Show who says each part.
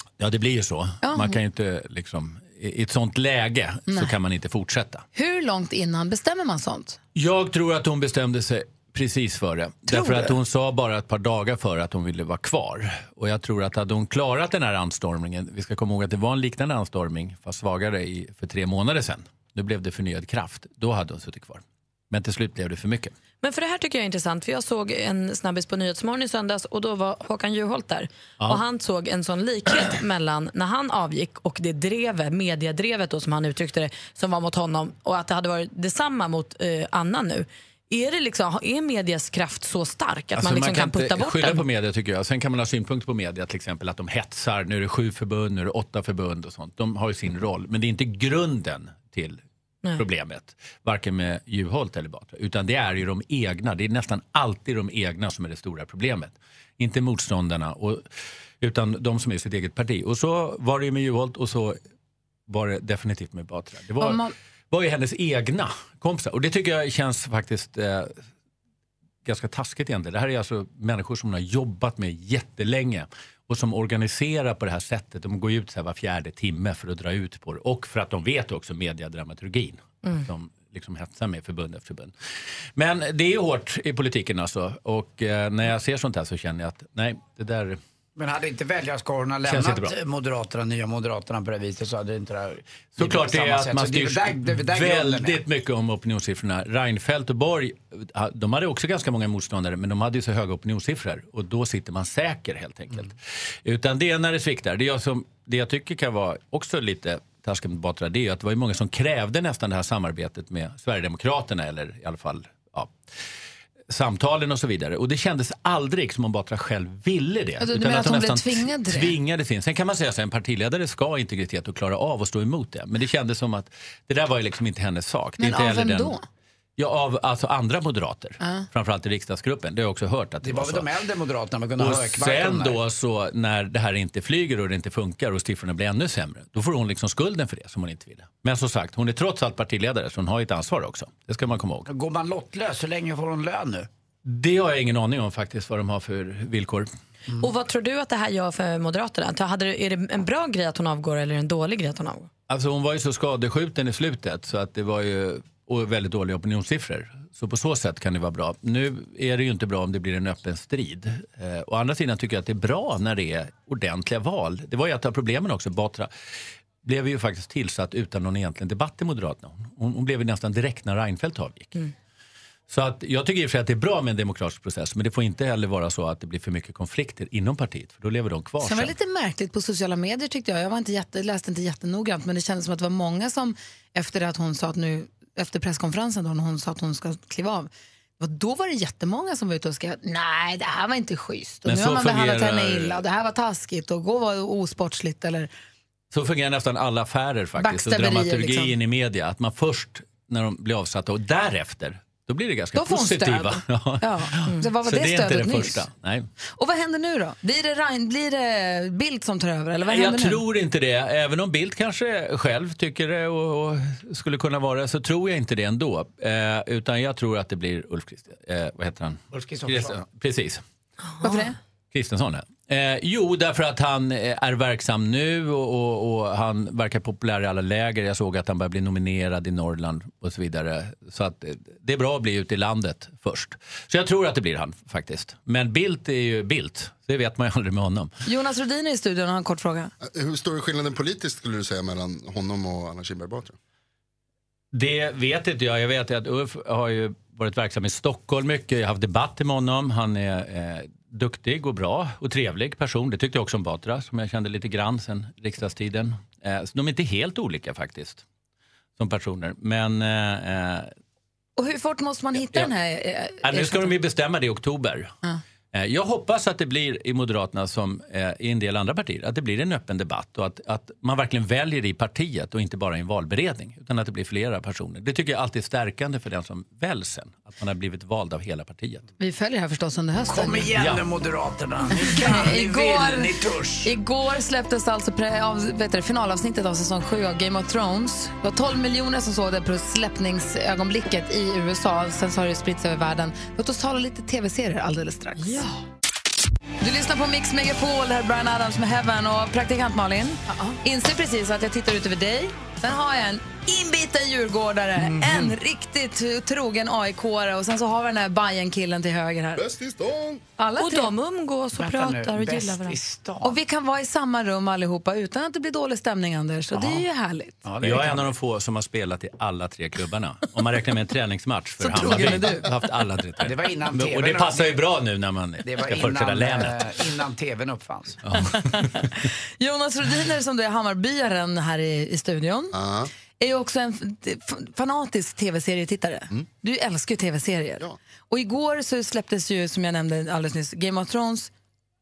Speaker 1: Ja, det blir ju så.
Speaker 2: Ja.
Speaker 1: Man kan ju inte liksom, i i ett sånt läge så kan man inte fortsätta.
Speaker 2: Hur långt innan bestämmer man sånt?
Speaker 1: Jag tror att hon bestämde sig precis före. Därför att hon sa bara ett par dagar före att hon ville vara kvar. Och jag tror att hade hon klarat den här anstormningen, vi ska komma ihåg att det var en liknande anstormning fast svagare i, för tre månader sedan. Nu blev det förnyad kraft. Då hade hon suttit kvar. Men till slut blev det för mycket.
Speaker 3: Men för det här tycker jag är intressant, för jag såg en snabbis på Nyhetsmorgon i söndags och då var Håkan Juholt där.
Speaker 1: Ja.
Speaker 3: Och han såg en sån likhet mellan när han avgick och det drevet, mediedrevet då som han uttryckte det, som var mot honom och att det hade varit detsamma mot eh, Anna nu. Är, det liksom, är medias kraft så stark att man,
Speaker 1: Alltså,
Speaker 3: liksom kan,
Speaker 1: inte
Speaker 3: putta bort
Speaker 1: skylla
Speaker 3: den?
Speaker 1: på media tycker jag. Sen kan man ha synpunkter på media till exempel att de hetsar. Nu är det sju förbund, nu är det åtta förbund och sånt. De har ju sin roll. Men det är inte grunden till
Speaker 3: Nej.
Speaker 1: problemet. Varken med Juholt eller Batra. Utan det är ju de egna. Det är nästan alltid de egna som är det stora problemet. Inte motståndarna. Och, utan de som är sitt eget parti. Och så var det ju med Juholt och så var det definitivt med Batra. Det var,
Speaker 2: Om man-
Speaker 1: var ju hennes egna kompisar. Och det tycker jag känns faktiskt eh, ganska taskigt egentligen. Det här är alltså människor som hon har jobbat med jättelänge och som organiserar på det här sättet. De går ju ut så här var fjärde timme för att dra ut på det och för att de vet också mediadramaturgin.
Speaker 4: Mm.
Speaker 1: De liksom hetsar med förbund efter förbund. Men det är ju hårt i politiken alltså och eh, när jag ser sånt här så känner jag att nej, det där...
Speaker 5: Men hade inte väljarskarorna
Speaker 1: Känns
Speaker 5: lämnat
Speaker 1: jättebra.
Speaker 5: Moderaterna, Nya Moderaterna på det här viset så hade det inte det här
Speaker 1: Såklart det
Speaker 5: blivit på samma
Speaker 1: är att
Speaker 5: sätt.
Speaker 1: man
Speaker 5: Så det är
Speaker 1: styrs
Speaker 5: väl där- det är väl där grunden är.
Speaker 1: väldigt mycket om opinionssiffrorna. Reinfeldt och Borg, de hade också ganska många motståndare men de hade ju så höga opinionssiffror och då sitter man säker helt enkelt.
Speaker 5: Mm.
Speaker 1: Utan det är när det sviktar. Det jag, som, det jag tycker kan vara också lite taskigt mot Batra det är ju att det var ju många som krävde nästan det här samarbetet med Sverigedemokraterna eller i alla fall ja, samtalen och så vidare. Och det kändes aldrig som om Batra själv ville det.
Speaker 2: Ja, Alltså, du- du menar att hon blev tvingad till det?
Speaker 1: tvingades in. Sen kan man säga att en partiledare ska ha integritet och klara av att stå emot det. Men det kändes som att det där var ju liksom inte hennes sak. det är
Speaker 2: Men
Speaker 1: inte
Speaker 2: av
Speaker 1: heller
Speaker 2: vem då? Ah.
Speaker 1: Ja, av alltså andra moderater. Framförallt i riksdagsgruppen. Det har jag också hört att det,
Speaker 5: Det var
Speaker 1: så.
Speaker 5: väl de äldre Moderaterna med Gunnar
Speaker 1: Och
Speaker 5: Hökmark och de
Speaker 1: sen
Speaker 5: där.
Speaker 1: då så när det här inte flyger och det inte funkar och siffrorna blir ännu sämre, då får hon liksom skulden för det som hon inte ville. Men som sagt, hon är trots allt partiledare så hon har ju ett ansvar också. Det ska man komma ihåg.
Speaker 5: Går man lottlös, hur länge får hon lön nu?
Speaker 1: Det har jag ingen aning om faktiskt vad de har för villkor. Mm.
Speaker 3: Och vad tror du att det här gör för Moderaterna? Ta- Hade, det- är det en bra grej att hon avgår eller en dålig grej att hon avgår?
Speaker 1: Alltså hon var ju så skadeskjuten i slutet så att det var ju och väldigt dåliga opinionssiffror. Så på så sätt kan det vara bra. Nu är det ju inte bra om det blir en öppen strid. Eh, å andra sidan tycker jag att det är bra när det är ordentliga val. Det var ju ett av problemen också. Batra blev ju faktiskt tillsatt utan någon egentlig debatt i Moderaterna. Hon, hon blev ju nästan direkt när Reinfeldt avgick.
Speaker 2: Mm.
Speaker 1: Så att jag tycker i och för sig att det är bra med en demokratisk process men det får inte heller vara så att det blir för mycket konflikter inom partiet för då lever de kvar
Speaker 2: Sen var det
Speaker 1: sen.
Speaker 2: lite märkligt på sociala medier tyckte jag. Jag var inte jätte, läste inte jättenoggrant men det kändes som att det var många som efter att hon sa att nu, efter presskonferensen då när hon sa att hon ska kliva av, och då var det jättemånga som var ute och skrev att nej det här var inte schysst och
Speaker 1: Men
Speaker 2: nu har
Speaker 1: så
Speaker 2: man behandlat
Speaker 1: fungerar-
Speaker 2: henne illa och det här var taskigt och gå var osportsligt eller
Speaker 1: Så fungerar nästan alla affärer faktiskt. Och
Speaker 2: Backstabberier,
Speaker 1: dramaturgin
Speaker 2: liksom.
Speaker 1: i media. Att man först när de blir avsatta och därefter, då blir det ganska
Speaker 2: Då får hon stöd.
Speaker 1: positiva. Ja.
Speaker 2: Ja. Så vad var det,
Speaker 1: Så det är inte
Speaker 2: stödet
Speaker 1: det
Speaker 2: nyss?
Speaker 1: första. Nej.
Speaker 2: Och vad händer nu då? Blir det, Rein, blir det Bildt som tar över eller vad händer
Speaker 1: Jag
Speaker 2: nu?
Speaker 1: tror inte det. Även om Bildt kanske själv tycker det och, och skulle kunna vara det så tror jag inte det ändå. Eh, utan jag tror att det blir Ulf Christ, eh, vad heter han?
Speaker 5: Ulf Kristoffersson.
Speaker 1: Christ- Precis.
Speaker 2: Varför det?
Speaker 1: Kristensson. ja. Eh, jo, därför att han eh, är verksam nu och, och, och han verkar populär i alla läger. Jag såg att han börjar bli nominerad i Norrland och så vidare. Så att eh, det är bra att bli ute i landet först. Så jag tror att det blir han faktiskt. Men Bildt är ju Bildt. Det vet man ju aldrig med honom.
Speaker 2: Jonas Rhodin är i studion och har en kort fråga.
Speaker 6: Hur stor är skillnaden politiskt skulle du säga mellan honom och Anna Kinberg Batra?
Speaker 1: Det vet inte jag. Jag vet att Ulf har ju varit verksam i Stockholm mycket. Jag har haft debatter med honom. Han är eh, duktig och bra och trevlig person. Det tyckte jag också om Batra som jag kände lite grann sen riksdagstiden. Eh, så de är inte helt olika faktiskt som personer. Men eh, eh,
Speaker 2: Och hur fort måste man hitta
Speaker 1: Ja.
Speaker 2: den här? eh,
Speaker 1: äh, nu ska
Speaker 2: ersättaren?
Speaker 1: de ju bestämma det i oktober.
Speaker 2: Ja.
Speaker 1: Eh, Jag hoppas att det blir i Moderaterna som eh, i en del andra partier, att det blir en öppen debatt och att, att man verkligen väljer i partiet och inte bara i en valberedning. Utan att det blir flera personer. Det tycker jag alltid är stärkande för den som väljs sen. Att man har blivit vald av hela partiet.
Speaker 2: Vi följer det här förstås under hösten.
Speaker 5: Kom igen
Speaker 1: Ja.
Speaker 5: nu Moderaterna. Ni kan, ni vill, ni törs.
Speaker 2: igår släpptes alltså pre, av, vet du, finalavsnittet av säsong 7 av Game of Thrones. Det var 12 miljoner som såg det plus släppningsögonblicket i USA. Sen så har det spritts över världen. Låt oss tala lite tv-serier alldeles strax. Du lyssnar på Mix Megapol, här är Brian Adams med Heaven och praktikant Malin. Inser precis att jag tittar ut över dig. Sen har jag en inbiten djurgårdare,
Speaker 5: Mhm.
Speaker 2: en riktigt trogen AIK-are och sen så har vi den här Bajen-killen till höger här.
Speaker 6: Bäst i stan!
Speaker 2: Alla
Speaker 3: Och
Speaker 2: tre.
Speaker 3: de umgås och
Speaker 2: Vänta nu,
Speaker 3: pratar och
Speaker 2: bäst
Speaker 3: gillar
Speaker 2: i
Speaker 3: varandra.
Speaker 2: Och vi kan vara i samma rum allihopa utan att det blir dålig stämning, Anders. Och det är ju härligt.
Speaker 1: jag är en av de få som har spelat i alla tre klubbarna. Om man räknar med en träningsmatch för
Speaker 2: Så
Speaker 1: Hammarby.
Speaker 2: trogen är du.
Speaker 1: Jag har haft alla tre
Speaker 5: Det var innan
Speaker 1: Men- Och det
Speaker 5: TV:n
Speaker 1: passar ju bra nu när man
Speaker 5: Det var
Speaker 1: ska företräda
Speaker 5: innan,
Speaker 1: länet.
Speaker 5: eh, innan tvn uppfanns.
Speaker 2: Jonas Rhodiner, som du är Hammarbyaren här i, i studion, är ju också en f- f- fanatisk tv-serietittare. Du älskar ju tv-serier. Och igår så släpptes ju, som jag nämnde alldeles nyss, Game of Thrones